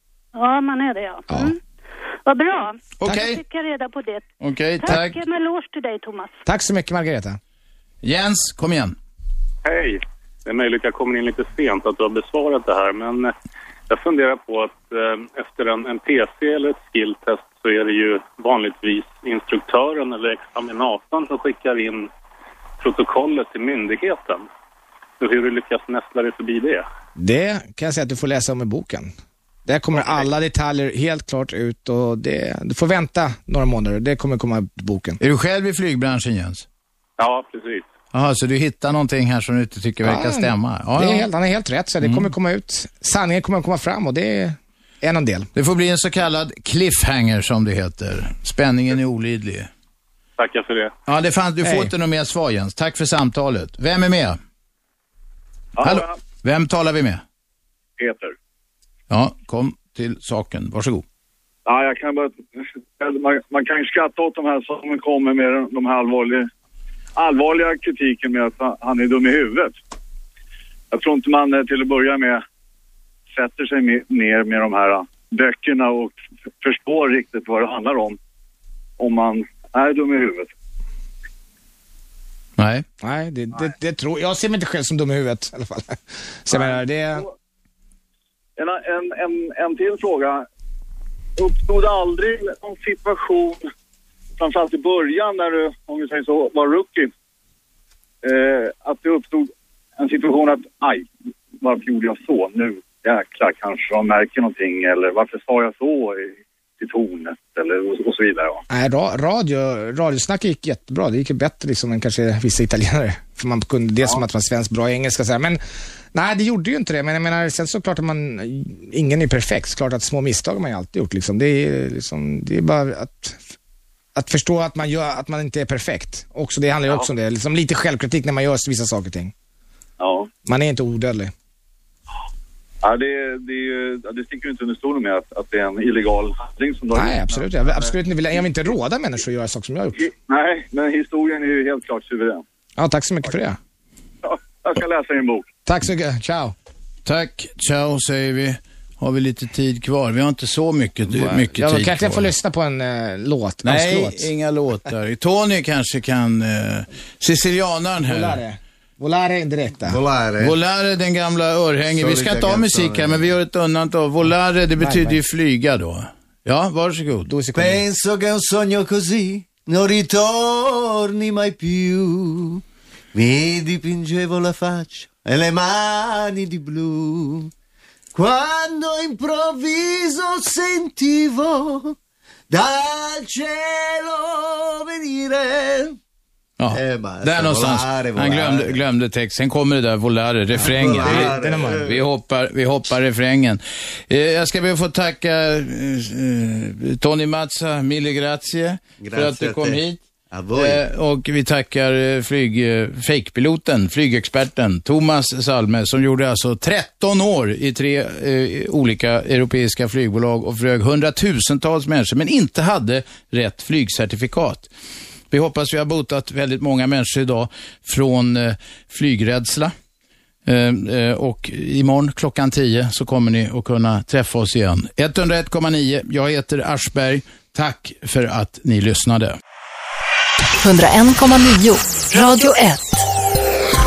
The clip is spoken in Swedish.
Ja, man är det ja. Mm. Vad bra. Okej. Då fick jag reda på det. Okej, Tack. tack. En eloge till dig, Thomas. Tack så mycket, Margareta. Jens, kom igen. Hej! Det är möjligt jag kommer in lite sent att du har besvarat det här, men eh, jag funderar på att eh, efter en, en PC eller ett skilltest så är det ju vanligtvis instruktören eller examinatorn som skickar in protokollet till myndigheten. Så hur du lyckas nästla dig förbi det? Det kan jag säga att du får läsa om i boken. Där kommer alla detaljer helt klart ut och det, du får vänta några månader. Det kommer komma upp i boken. Är du själv i flygbranschen, Jens? Ja, precis. Jaha, så du hittar någonting här som du inte tycker verkar stämma? Ja, Ah. Mm. det är ja. helt, han är helt rätt, så det kommer komma ut. Sanningen kommer komma fram och det är en av del. Det får bli en så kallad cliffhanger, som det heter. Spänningen är olidlig. Tackar för det. Ja, det fanns, du får Hej. inte något mer svar, Jens. Tack för samtalet. Vem är med? Hallå? Vem talar vi med? Peter. Ja, kom till saken. Varsågod. Ja, jag kan bara, man, man kan ju skratta åt de här som kommer med de här allvarliga, allvarliga kritiken med att han- han är dum i huvudet. Jag tror inte man eh, till att börja med sätter sig med, ner med de här eh, böckerna och f- förstår riktigt vad det handlar om. Om man är dum i huvudet. Nej. Nej, det, det, det tror jag. ser mig inte själv som dum i huvudet i alla fall. Så jag menar, det... En, en, en, en till fråga. Uppstod aldrig någon situation, framförallt i början när du, om vi säger så, var rookie, eh, att det uppstod en situation att aj, varför gjorde jag så? Nu jäklar kanske de märker någonting eller varför sa jag så i, i tornet eller och, och så vidare. va? Nej, ra- radio, radiosnack gick jättebra. Det gick ju bättre liksom än kanske vissa italienare. För man kunde det som att man svensk bra engelska. Så här. Men nej, det gjorde ju inte det. Men jag menar, sen såklart att man, ingen är perfekt. Såklart att små misstag har man ju alltid gjort. Liksom. Det, är, liksom, det är bara att, att förstå att man, gör, att man inte är perfekt. Också, det handlar ju Ja. också om det. Liksom, lite självkritik när man gör vissa saker och ting. Ja. Man är inte odödlig. Ja, det, det, är ju- ja, det sticker ju inte under stolen med att, att det är en illegal handling som du har Nej, gjort. absolut. Jag vill absolut inte, vilja- jag vill inte råda människor att göra saker som jag har gjort. Nej, men historien är ju helt klart suverän. Ja, tack så mycket för det. Jag ska läsa din bok. Tack så mycket. Ciao. Tack, ciao säger vi. Har vi lite tid kvar? Vi har inte så mycket, mycket Jag tid kanske kvar. jag får lyssna på en eh, låt. Nej, Dansklåt. inga låtar. Tony kanske kan... Uh, Sicilianaren här. Volare. Volare indirekta. Volare. Volare, den gamla örhängen. Vi ska inte ha musik här, men vi gör ett undantag. Volare, det betyder ju flyga då. Ja, varsågod. Penso che un sogno così non ritorni mai più. Mi dipingevo la faccia e le mani di blu. Quando improvviso sentivo dal cielo venire. Ja. Där någonstans. volare, Han volare. glömde, glömde texten. Sen kommer det där volare, refrängen. Ja, volare. Den är Vi, vi, hoppar, vi hoppar refrängen. Eh, jag ska be att få tacka eh, eh, Tony Mazza, mille grazie, för Grazie att du a kom te. hit. A voi. Eh, och vi tackar eh, flyg, eh, fejkpiloten, flygexperten Thomas Salme som gjorde alltså 13 år i tre eh, olika europeiska flygbolag och flög hundratusentals människor men inte hade rätt flygcertifikat. Vi hoppas vi har botat väldigt många människor idag från eh, flygrädsla. Eh, eh, Och imorgon klockan 10 så kommer ni att kunna träffa oss igen. 101,9. Jag heter Aschberg. Tack för att ni lyssnade. 101,9. Radio 1.